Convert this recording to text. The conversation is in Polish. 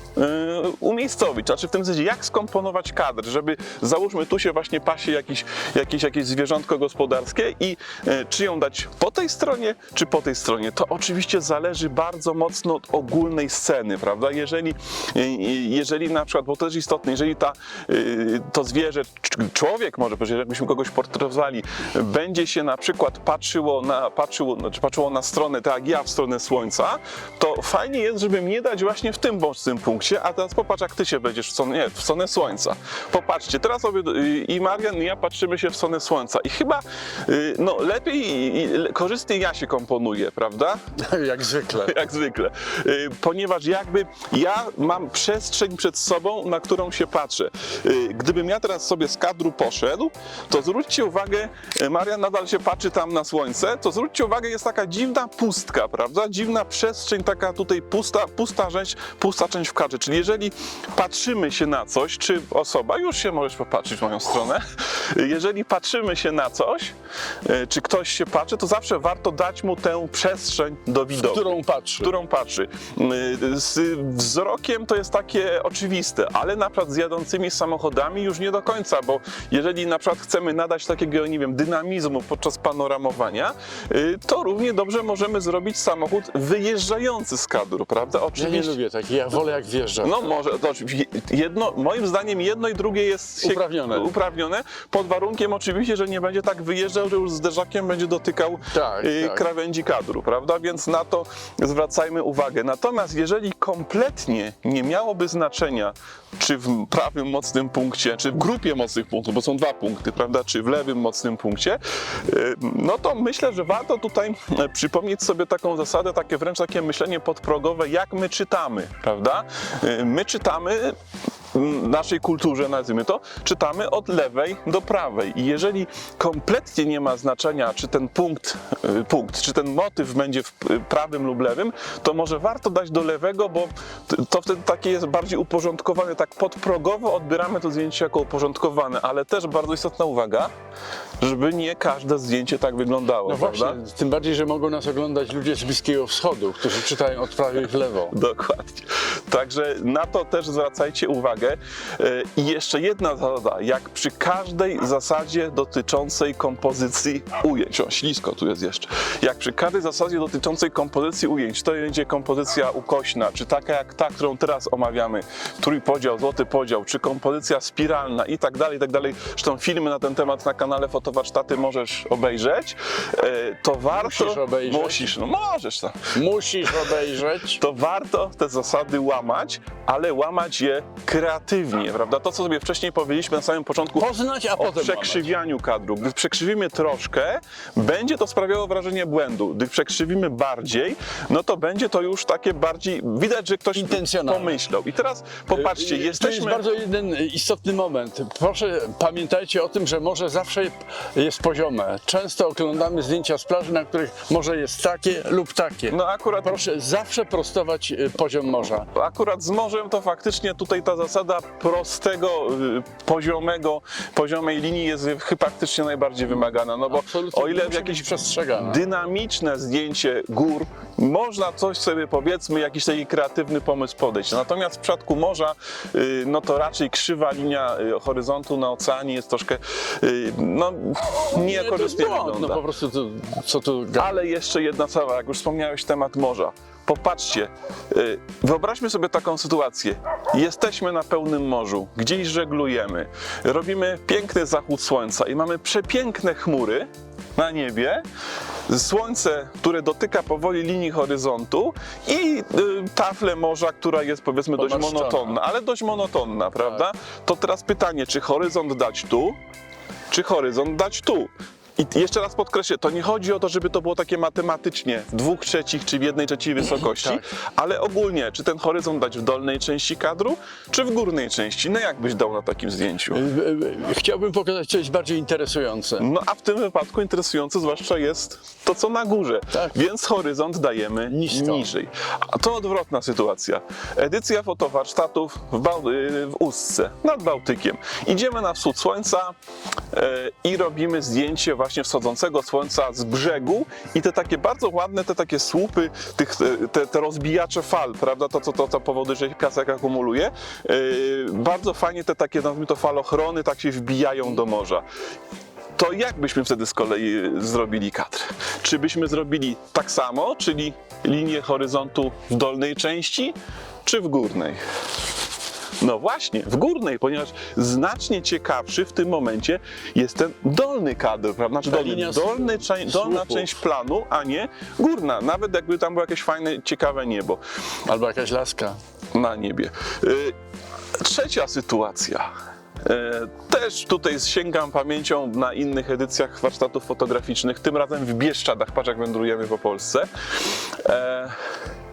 umiejscowić? Znaczy w tym sensie, jak skomponować kadr, żeby załóżmy tu się właśnie pasie jakiś, jakieś, jakieś zwierzątko gospodarskie i e, czy ją dać po tej stronie, czy po tej stronie? To oczywiście zależy bardzo mocno od ogólnej sceny, prawda? Jeżeli, e, jeżeli na przykład, bo to też istotne, jeżeli ta, e, to zwierzę, człowiek może, powiedzieć, jakbyśmy kogoś portretowali, będzie się na przykład patrzyło na, patrzyło, znaczy patrzyło na stronę, tak jak ja w stronę słońca, to fajnie jest, żeby mnie dać właśnie w tym mocnym punkcie, a teraz popatrz, jak ty się będziesz w stronę, nie, w stronę słońca. Popatrzcie, teraz sobie i Marian i ja patrzymy się w stronę słońca i chyba y, no, lepiej i korzystniej ja się komponuję, prawda? Jak zwykle. jak zwykle. Y, Ponieważ jakby ja mam przestrzeń przed sobą, na którą się patrzę. Y, Gdybym ja teraz sobie z kadru poszedł, to zwróćcie uwagę, Marian nadal się patrzy tam na słońce, to zwróćcie uwagę, jest taka dziwna pustka, prawda? Dziwna przestrzeń, taka tutaj pusta, pusta część, pusta część w kadrze. Czyli jeżeli patrzymy się na coś, czy osoba, już się możesz popatrzeć w moją stronę, jeżeli patrzymy się na coś, y, czy ktoś się patrzy, to zawsze warto dać mu tę przestrzeń do widoku Którą patrzy. którą patrzy. Yy, Z wzrokiem to jest takie oczywiste, ale na przykład z jadącymi samochodami już nie do końca, bo jeżeli na przykład chcemy nadać takiego, nie wiem, dynamizmu podczas panoramowania, yy, to równie dobrze możemy zrobić samochód wyjeżdżający z kadru, prawda? Ja nie Oczywiście. lubię takich, ja wolę jak wjeżdża. No może, to jedno, moim zdaniem jedno i drugie jest Uprawnione. uprawnione, pod warunkiem oczywiście, że nie będzie tak wyjeżdżał, że już zderzakiem będzie dotykał Tak, y, tak. krawędzi kadru, prawda? Więc na to zwracajmy uwagę. Natomiast jeżeli kompletnie nie miałoby znaczenia, czy w prawym mocnym punkcie, czy w grupie mocnych punktów, bo są dwa punkty, prawda? Czy w lewym mocnym punkcie, y, no to myślę, że warto tutaj e, przypomnieć sobie taką zasadę, takie wręcz takie myślenie podprogowe, jak my czytamy, prawda? Y, My czytamy naszej kulturze, nazwijmy to, czytamy od lewej do prawej. I jeżeli kompletnie nie ma znaczenia, czy ten punkt, y, punkt czy ten motyw będzie w prawym lub lewym, to może warto dać do lewego, bo to wtedy takie jest bardziej uporządkowane, tak podprogowo odbieramy to zdjęcie jako uporządkowane, ale też bardzo istotna uwaga, żeby nie każde zdjęcie tak wyglądało, No prawda? właśnie, tym bardziej, że mogą nas oglądać ludzie z Bliskiego Wschodu, którzy czytają od prawej w lewo. Dokładnie. Także na to też zwracajcie uwagę. E, I jeszcze jedna zasada, jak przy każdej zasadzie dotyczącej kompozycji ujęć, o ślisko tu jest jeszcze, jak przy każdej zasadzie dotyczącej kompozycji ujęć, to będzie kompozycja ukośna, czy taka jak ta, którą teraz omawiamy, trójpodział, złoty podział, czy kompozycja spiralna i tak dalej, i tak dalej. Zresztą filmy na ten temat na kanale Fotowarsztaty możesz obejrzeć. E, To warto... Musisz obejrzeć. Musisz, no możesz tam Musisz obejrzeć. to warto te zasady łamać, ale łamać je kreatywnie, prawda? To, co sobie wcześniej powiedzieliśmy na samym początku Poznać, a o potem przekrzywianiu kadru. Gdy przekrzywimy troszkę, będzie to sprawiało wrażenie błędu. Gdy przekrzywimy bardziej, no to będzie to już takie bardziej, widać, że ktoś Intencjonalne. pomyślał. I teraz popatrzcie, Y, To jest jesteśmy... bardzo jeden istotny moment. Proszę pamiętajcie o tym, że morze zawsze jest poziome. Często oglądamy zdjęcia z plaży, na których morze jest takie lub takie. No akurat Proszę zawsze prostować y, poziom morza. Akurat z morzem to faktycznie tutaj ta zasada prostego, y, poziomego, poziomej linii jest chyba faktycznie najbardziej wymagana, no bo Absolutnie o ile jakieś przestrzegane. dynamiczne zdjęcie gór można coś sobie powiedzmy, jakiś taki kreatywny pomysł podejść. Natomiast w przypadku morza, y, no to raczej krzywa linia y, horyzontu na oceanie jest troszkę, y, no niekorzystnie błąd, wygląda. No po prostu to, co tu Ale jeszcze jedna sprawa, jak już wspomniałeś temat morza. Popatrzcie, wyobraźmy sobie taką sytuację. Jesteśmy na pełnym morzu, gdzieś żeglujemy, robimy piękny zachód słońca i mamy przepiękne chmury na niebie, słońce, które dotyka powoli linii horyzontu i y, taflę morza, która jest powiedzmy dość monotonna, ale dość monotonna, prawda? To teraz pytanie, czy horyzont dać tu, czy horyzont dać tu. I jeszcze raz podkreślę, to nie chodzi o to, żeby to było takie matematycznie w dwóch trzecich czy w jednej trzeciej wysokości, Tak. ale ogólnie, czy ten horyzont dać w dolnej części kadru, czy w górnej części? No jak byś dał na takim zdjęciu? Y, y, y, Chciałbym pokazać coś bardziej interesujące. No a w tym wypadku interesujące zwłaszcza jest to, co na górze, Tak. więc horyzont dajemy Nisko. niżej. A to odwrotna sytuacja. Edycja fotowarsztatów w, Bał- w Ustce, nad Bałtykiem. Idziemy na wschód słońca e, i robimy zdjęcie właśnie wschodzącego słońca z brzegu i te takie bardzo ładne, te takie słupy, tych, te, te rozbijacze fal, prawda, to co to, to powody, że piasek akumuluje, e, bardzo fajnie te takie, nazwijmy to falochrony, tak się wbijają do morza to jak byśmy wtedy z kolei zrobili kadr? Czy byśmy zrobili tak samo, czyli linię horyzontu w dolnej części, czy w górnej? No właśnie, w górnej, ponieważ znacznie ciekawszy w tym momencie jest ten dolny kadr, prawda? Ta dolny, linia dolny, cze- dolna słupów. część planu, a nie górna. Nawet jakby tam było jakieś fajne, ciekawe niebo Albo jakaś laska. na niebie. Y, Trzecia sytuacja. Y, Też tutaj sięgam pamięcią na innych edycjach warsztatów fotograficznych, tym razem w Bieszczadach, patrz jak wędrujemy po Polsce. E,